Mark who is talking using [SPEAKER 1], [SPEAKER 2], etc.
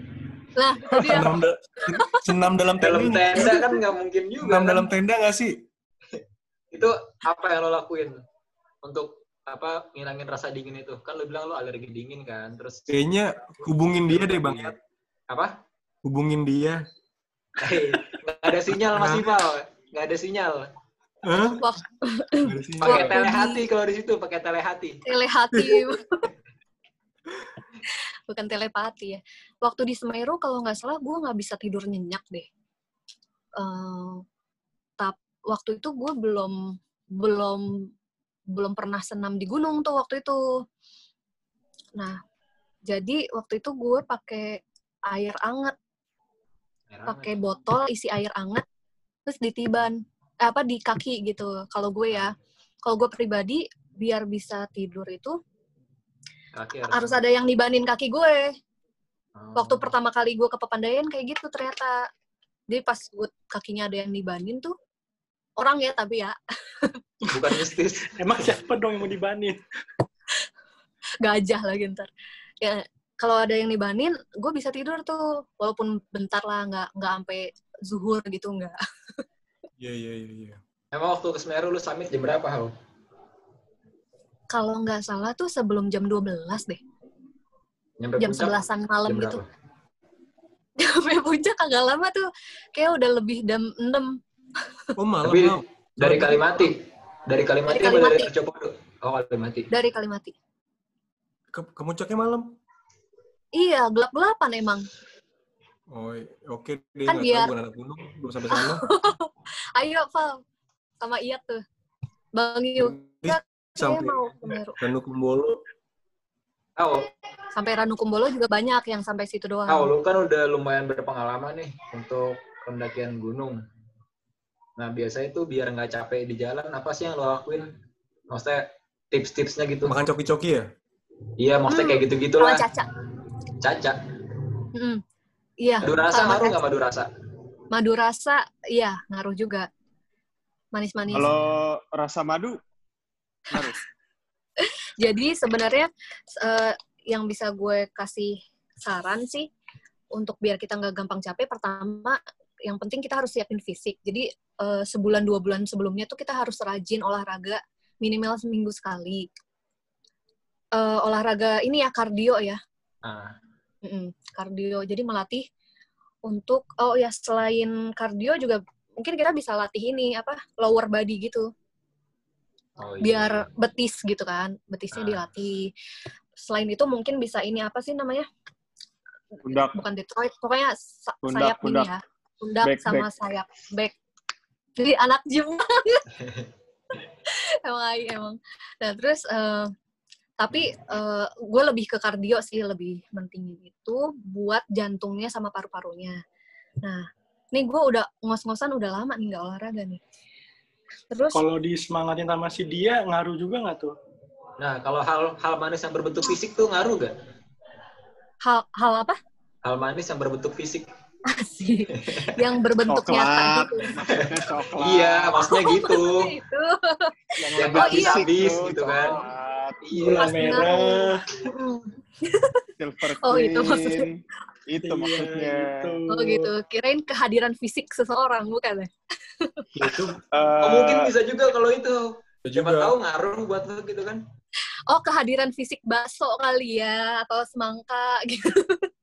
[SPEAKER 1] Lah ya,
[SPEAKER 2] senam, da- senam dalam tenda.
[SPEAKER 3] Dalam tenda kan nggak mungkin juga.
[SPEAKER 2] Senam
[SPEAKER 3] kan?
[SPEAKER 2] dalam tenda nggak sih?
[SPEAKER 3] Itu apa yang lo lakuin untuk apa ngilangin rasa dingin itu? Kan lo bilang lo alergi dingin kan? Terus
[SPEAKER 2] Kayaknya hubungin dia deh bang. Yat.
[SPEAKER 3] apa?
[SPEAKER 2] Hubungin dia.
[SPEAKER 3] Nggak ada sinyal masih Val. Nggak ada sinyal.
[SPEAKER 2] Hah?
[SPEAKER 1] Wah.
[SPEAKER 2] Nggak ada sinyal.
[SPEAKER 3] Pakai
[SPEAKER 1] Waktu
[SPEAKER 3] telehati kalau di situ, pakai telehati.
[SPEAKER 1] telepati bukan telepati ya. Waktu di Semeru kalau nggak salah gue nggak bisa tidur nyenyak deh. Eh, tap waktu itu gue belum belum belum pernah senam di gunung tuh waktu itu. Nah jadi waktu itu gue pakai air anget pakai botol isi air anget terus ditiban eh, apa di kaki gitu kalau gue ya. Kalau gue pribadi biar bisa tidur itu
[SPEAKER 3] Kaki
[SPEAKER 1] harus ada yang nibanin kaki gue
[SPEAKER 3] Oh.
[SPEAKER 1] waktu pertama kali gue ke Pepandayan kayak gitu ternyata jadi pas gue kakinya ada yang nibanin tuh orang ya tapi ya
[SPEAKER 3] Bukan mistis.
[SPEAKER 4] Emang siapa dong yang mau dibanin?
[SPEAKER 1] gajah lagi ntar ya kalau ada yang nibanin gue bisa tidur tuh walaupun bentar lah nggak nggak sampai zuhur gitu nggak
[SPEAKER 2] Iya iya iya. iya.
[SPEAKER 3] Emang waktu ke Semeru lu summit jam berapa, Hao?
[SPEAKER 1] Kalau nggak salah tuh sebelum jam 12 deh
[SPEAKER 3] Nyampe
[SPEAKER 1] jam
[SPEAKER 3] puncak
[SPEAKER 1] sebelasan malam
[SPEAKER 3] jam
[SPEAKER 1] gitu sampai puncak agak lama tuh kayak udah lebih jam 6
[SPEAKER 2] Oh malam
[SPEAKER 3] Tapi dari Kalimati. Dari Kalimati
[SPEAKER 1] Dari
[SPEAKER 3] apa dari
[SPEAKER 1] Kalimati.
[SPEAKER 3] Arjopodo? Oh, Kalimati.
[SPEAKER 1] dari Kalimati
[SPEAKER 2] Ke, ke puncaknya malam.
[SPEAKER 1] iya gelap-gelapan emang
[SPEAKER 2] Oh oke deh.
[SPEAKER 1] Kan
[SPEAKER 2] nggak
[SPEAKER 1] biar-
[SPEAKER 2] tahu bukan anak gunung. Belum sampai sana.
[SPEAKER 1] ayo Val sama Iyat tuh Bang Yu
[SPEAKER 2] Ini
[SPEAKER 1] saya
[SPEAKER 2] sampai
[SPEAKER 1] mau ke Meru
[SPEAKER 2] Ranu Kumbolo.
[SPEAKER 3] Hao,
[SPEAKER 1] sampai Ranukumbolo juga banyak yang sampai situ doang.
[SPEAKER 3] Hao, lu kan udah lumayan berpengalaman nih untuk pendakian gunung. Nah, biasanya itu biar nggak capek di jalan, apa sih yang lo lakuin? Maksudnya tips-tipsnya gitu.
[SPEAKER 2] Makan coki-coki ya?
[SPEAKER 3] Iya, maksudnya
[SPEAKER 1] Hmm,
[SPEAKER 3] kayak gitu-gitu
[SPEAKER 1] Sama
[SPEAKER 3] lah.
[SPEAKER 1] Caca.
[SPEAKER 3] Caca.
[SPEAKER 1] Mm. Iya.
[SPEAKER 3] Madu rasa ngaruh nggak madu rasa?
[SPEAKER 1] Madu rasa, iya ngaruh juga. Manis-manis.
[SPEAKER 5] Kalau rasa madu, harus.
[SPEAKER 1] Jadi sebenarnya eh, yang bisa gue kasih saran sih untuk biar kita nggak gampang capek. Pertama, yang penting kita harus siapin fisik. Jadi eh, sebulan dua bulan sebelumnya tuh kita harus rajin olahraga minimal seminggu sekali. Eh, olahraga ini ya kardio ya.
[SPEAKER 3] Nah,
[SPEAKER 1] Mm-mm, kardio. Jadi melatih untuk oh ya selain kardio juga mungkin kita bisa latih ini apa lower body gitu
[SPEAKER 3] oh iya.
[SPEAKER 1] biar betis gitu kan betisnya
[SPEAKER 3] Ah.
[SPEAKER 1] dilatih. Selain itu mungkin bisa ini apa sih namanya
[SPEAKER 5] Pundak.
[SPEAKER 1] bukan Detroit pokoknya sa-
[SPEAKER 5] Pundak,
[SPEAKER 1] sayap
[SPEAKER 5] pundak.
[SPEAKER 1] ini ya pundak
[SPEAKER 5] Back,
[SPEAKER 1] sama
[SPEAKER 5] back.
[SPEAKER 1] sayap back. Jadi anak gym emang emang. Nah terus eh, tapi eh, gue lebih ke kardio sih lebih mentingin itu buat jantungnya sama paru-parunya. Nah nih gue udah ngos-ngosan udah lama nih nggak olahraga nih. Terus
[SPEAKER 4] Kalau disemangatin sama si dia, ngaruh juga nggak tuh?
[SPEAKER 3] Nah, kalau hal hal manis yang berbentuk fisik tuh ngaruh gak?
[SPEAKER 1] hal hal apa
[SPEAKER 3] Hal manis yang berbentuk fisik.
[SPEAKER 1] sih yang berbentuk nyata
[SPEAKER 5] Coklat.
[SPEAKER 1] gitu.
[SPEAKER 5] Maksudnya coklat.
[SPEAKER 3] Iya, maksudnya gitu.
[SPEAKER 1] itu.
[SPEAKER 5] Yang
[SPEAKER 3] Yang
[SPEAKER 1] Oh, iya.
[SPEAKER 5] fisik
[SPEAKER 3] habis gitu kan. Iya.
[SPEAKER 4] Gula merah.
[SPEAKER 5] Silver
[SPEAKER 1] Oh, itu maksudnya.
[SPEAKER 5] Itu
[SPEAKER 4] Iya,
[SPEAKER 5] maksudnya.
[SPEAKER 4] gitu.
[SPEAKER 1] Oh gitu. Kirain kehadiran fisik seseorang bukan ya?
[SPEAKER 2] itu
[SPEAKER 5] Eh,
[SPEAKER 3] Oh, mungkin bisa juga kalau itu. Siapa tahu ngaruh buat lo gitu kan.
[SPEAKER 1] Oh kehadiran fisik bakso kali ya atau semangka gitu